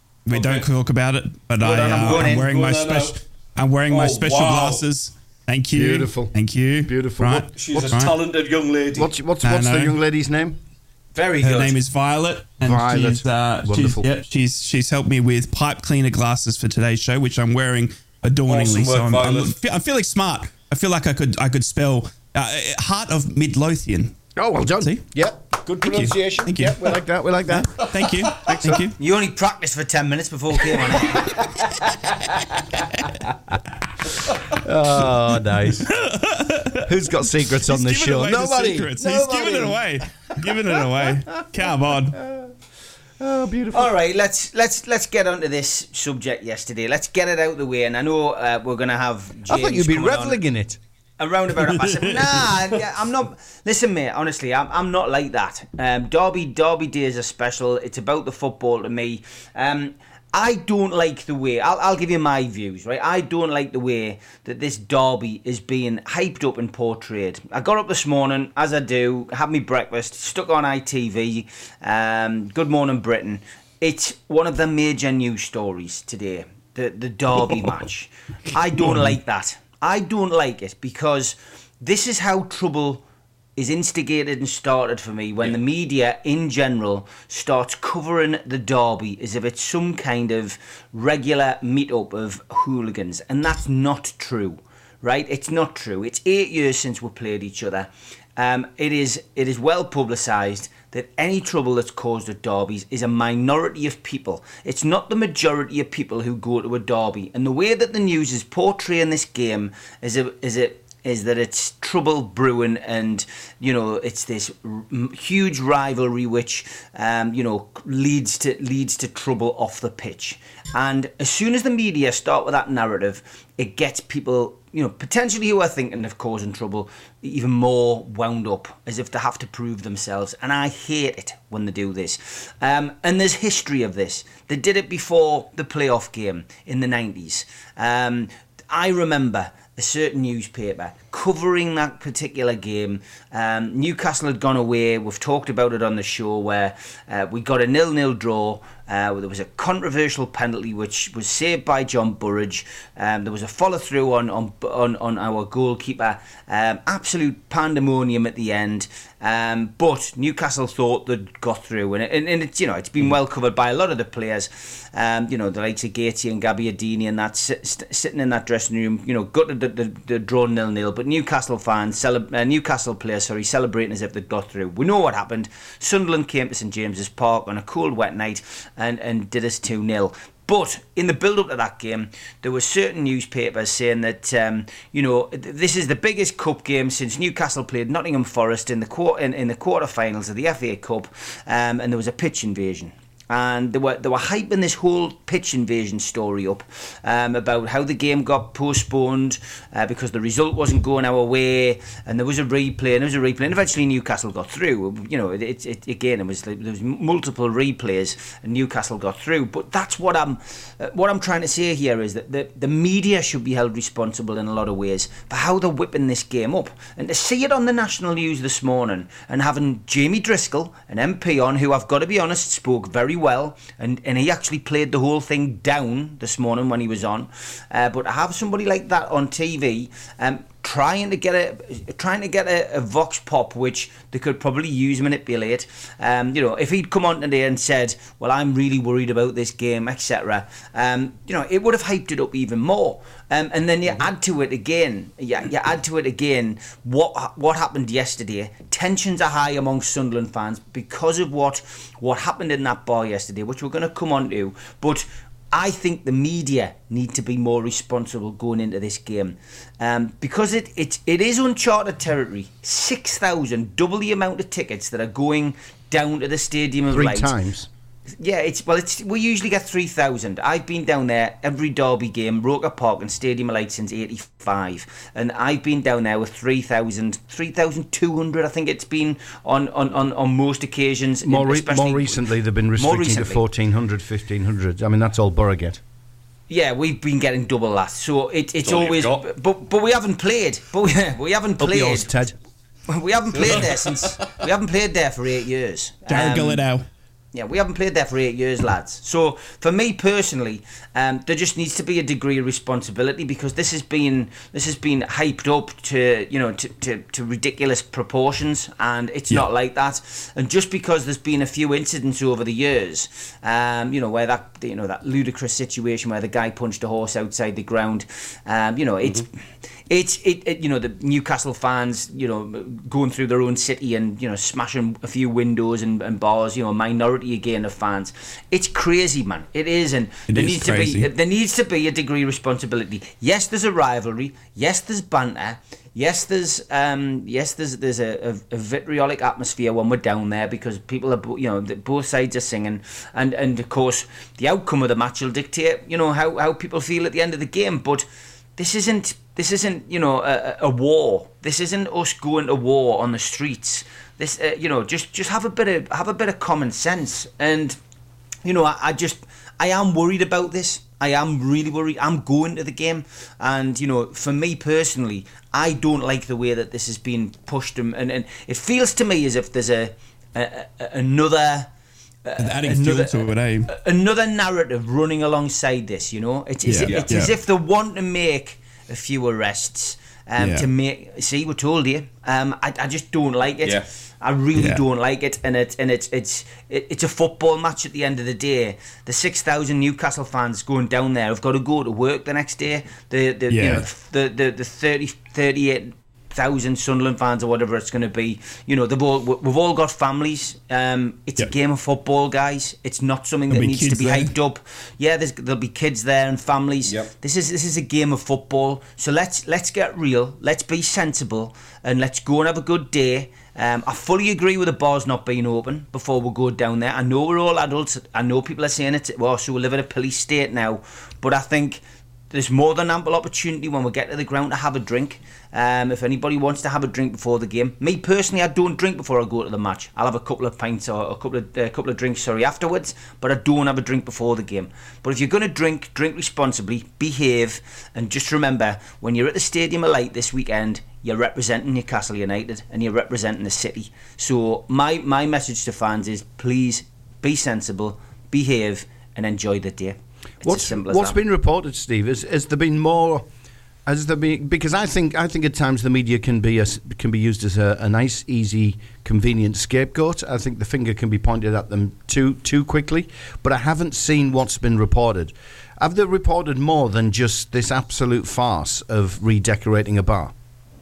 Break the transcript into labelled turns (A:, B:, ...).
A: We don't talk about it, but I,
B: on, I'm
A: uh,
C: going
A: I'm wearing my special. I'm wearing my
B: Oh,
A: special
B: wow.
A: glasses. Thank you.
D: Beautiful.
A: Thank you.
D: Beautiful.
A: Right.
D: What-
B: She's a
A: Right.
B: talented young lady.
D: What's what's, what's the young lady's name?
C: Very good.
A: Her
C: good.
A: name is Violet, and
D: Violet.
A: she's uh, she's
D: Wonderful.
A: yep, she's she's helped me with pipe cleaner glasses for today's show, which I'm wearing adorningly.
B: Awesome work,
A: so I'm, I'm,
B: Violet.
A: I'm feeling smart. I feel like I could I could spell uh, heart of Midlothian.
D: Oh, well done.
A: See?
D: Yep, good
A: Thank you.
D: pronunciation.
A: Thank you.
D: Yep, we like that. We like that.
A: Thank you. Thank you.
C: You only practiced for 10 minutes before we came on.
D: Oh, nice. Who's got secrets on this
A: He's giving
D: show?
A: away
D: Nobody.
A: secrets.
D: Nobody.
A: He's giving it away. Giving it away. Come on.
D: Oh, beautiful.
C: All right, let's let's let's get onto this subject yesterday. Let's get it out of the way. And I know uh, we're going to have James
D: I thought you'd be
C: coming on.
D: revelling in it.
C: Around about a massive. nah, I'm not. Listen, mate. Honestly, I'm, I'm not like that. Um, Derby Derby days are special. It's about the football to me. Um, I don't like the way. I'll, I'll give you my views, right? I don't like the way that this derby is being hyped up and portrayed. I got up this morning, as I do, had me breakfast, stuck on ITV. Um, Good Morning Britain. It's one of the major news stories today. The the derby match. I don't like that. I don't like it because this is how trouble is instigated and started for me when the media in general starts covering the derby as if it's some kind of regular meet-up of hooligans. And that's not true right? It's not true. It's eight years since we played each other um, it is it is well publicised that any trouble that's caused at derbies is a minority of people. It's not the majority of people who go to a derby. And the way that the news is portraying this game is a, is a, is that it's trouble brewing and you know it's this r- huge rivalry which um, you know leads to leads to trouble off the pitch and as soon as the media start with that narrative it gets people you know potentially who are thinking of causing trouble even more wound up as if they have to prove themselves and I hate it when they do this um, and there's history of this they did it before the playoff game in the 90s um, I remember a certain newspaper covering that particular game. Um, Newcastle had gone away. We've talked about it on the show where uh, we got a nil-nil draw. Uh, there was a controversial penalty which was saved by John Burridge. Um, there was a follow through on, on on on our goalkeeper. Um, absolute pandemonium at the end. Um, but Newcastle thought they'd got through, and, it, and, and it's you know it's been well covered by a lot of the players. Um, you know the likes of Gaty and Gabbiadini and that sit, st- sitting in that dressing room. You know gutted the, the, the draw nil nil, but Newcastle fans, cele- uh, Newcastle players, sorry, celebrating as if they'd got through. We know what happened. Sunderland came to St James's Park on a cold, wet night and and did us two 0 but in the build up to that game, there were certain newspapers saying that um, you know this is the biggest cup game since Newcastle played Nottingham Forest in the quar- in, in the quarterfinals of the FA Cup, um, and there was a pitch invasion. And they were they were hyping this whole pitch invasion story up um, about how the game got postponed uh, because the result wasn't going our way, and there was a replay, and there was a replay, and eventually Newcastle got through. You know, it, it, again it was there was multiple replays, and Newcastle got through. But that's what I'm uh, what I'm trying to say here is that the the media should be held responsible in a lot of ways for how they're whipping this game up, and to see it on the national news this morning and having Jamie Driscoll, an MP on who I've got to be honest spoke very well, and, and he actually played the whole thing down this morning when he was on. Uh, but to have somebody like that on TV, um, trying to get a trying to get a, a vox pop which they could probably use manipulate. Um, you know if he'd come on today and said well I'm really worried about this game etc um, you know it would have hyped it up even more. Um, and then you add to it again yeah you add to it again what what happened yesterday. Tensions are high among Sunderland fans because of what what happened in that bar yesterday which we're going to come on to. But I think the media need to be more responsible going into this game um, because it, it it is uncharted territory. Six thousand, double the amount of tickets that are going down to the Stadium of
D: Three
C: Light.
D: times.
C: Yeah, it's well, it's we usually get three thousand. I've been down there every Derby game, Roker Park and Stadium of Light since '85, and I've been down there with 3,000, 3,200, I think it's been on on, on, on most occasions.
D: More, re- more recently, they've been
C: More
D: restricting to
C: recently.
D: 1400, 1500. I mean, that's all Boro get.
C: Yeah, we've been getting double that, so it, it's
B: all
C: always. But but we haven't played. But we, we haven't
D: Up
C: played.
D: yours, Ted.
C: We haven't played there since. We haven't played there for eight years.
A: Darren
C: Um,
A: Gillett
C: Yeah, we haven't played there for eight years, lads. So for me personally, um, there just needs to be a degree of responsibility because this has been this has been hyped up to you know to, to, to ridiculous proportions, and it's not like that. And just because there's been a few incidents over the years, um, you know where that you know that ludicrous situation where the guy punched a horse outside the ground, um, you know it's. It's it, it you know the Newcastle fans you know going through their own city and you know smashing a few windows and, and bars you know a minority again of fans. It's crazy man. It is and
A: It
C: there
A: is
C: needs
A: crazy.
C: to be there needs to be a degree of responsibility. Yes there's a rivalry. Yes there's banter. Yes there's um yes there's there's a, a, a vitriolic atmosphere when we're down there because people are you know both sides are singing. And and of course the outcome of the match will dictate you know how how people feel at the end of the game. But this isn't this isn't you know a, a war. This isn't us going to war on the streets. This uh, you know just just have a bit of have a bit of common sense and you know I, I just I am worried about this. I am really worried. I'm going to the game, and you know, for me personally, I don't like the way that this has been pushed, and and, and it feels to me as if there's a, a, a another
A: adding fuel
C: another-
A: to it, eh?
C: another narrative running alongside this. You know, it's as,
A: Yeah.
C: it's as if they want to make a few arrests um,
A: Yeah.
C: to make. See, we told you. Um, I, I just don't like it.
B: Yeah.
C: I really
A: Yeah.
C: don't like it, and it's and it's it's it's a football match at the end of the day. The six thousand Newcastle fans going down there have got to go to work the next day. The the you know, the the the 30, 38 thousand Sunderland fans or whatever it's going to be. You know, they've all we've all got families. Um, it's a game of football, guys. It's not something
A: There'll
C: that needs to be
A: there.
C: hyped up. Yeah, there's, there'll be kids there and families.
B: Yep.
C: This is this is a game of football. So let's let's get real. Let's be sensible and let's go and have a good day. Um, I fully agree with the bars not being open before we go down there. I know we're all adults. I know people are saying it. Well, so we live in a police state now, but I think there's more than ample opportunity when we get to the ground to have a drink. Um, if anybody wants to have a drink before the game, me personally, I don't drink before I go to the match. I'll have a couple of pints or a couple of a couple of drinks, sorry, afterwards. But I don't have a drink before the game. But if you're going to drink, drink responsibly, behave, and just remember when you're at the Stadium of this weekend, you're representing Newcastle United and you're representing the city. So my my message to fans is please be sensible, behave, and enjoy the day. It's
D: What's
C: as simple as
D: what's
C: that.
D: been reported, Steve? Is has there been more? Has there been because I think I think at times the media can be a, can be used as a, a nice, easy, convenient scapegoat. I think the finger can be pointed at them too too quickly. But I haven't seen what's been reported. Have they reported more than just this absolute farce of redecorating a bar?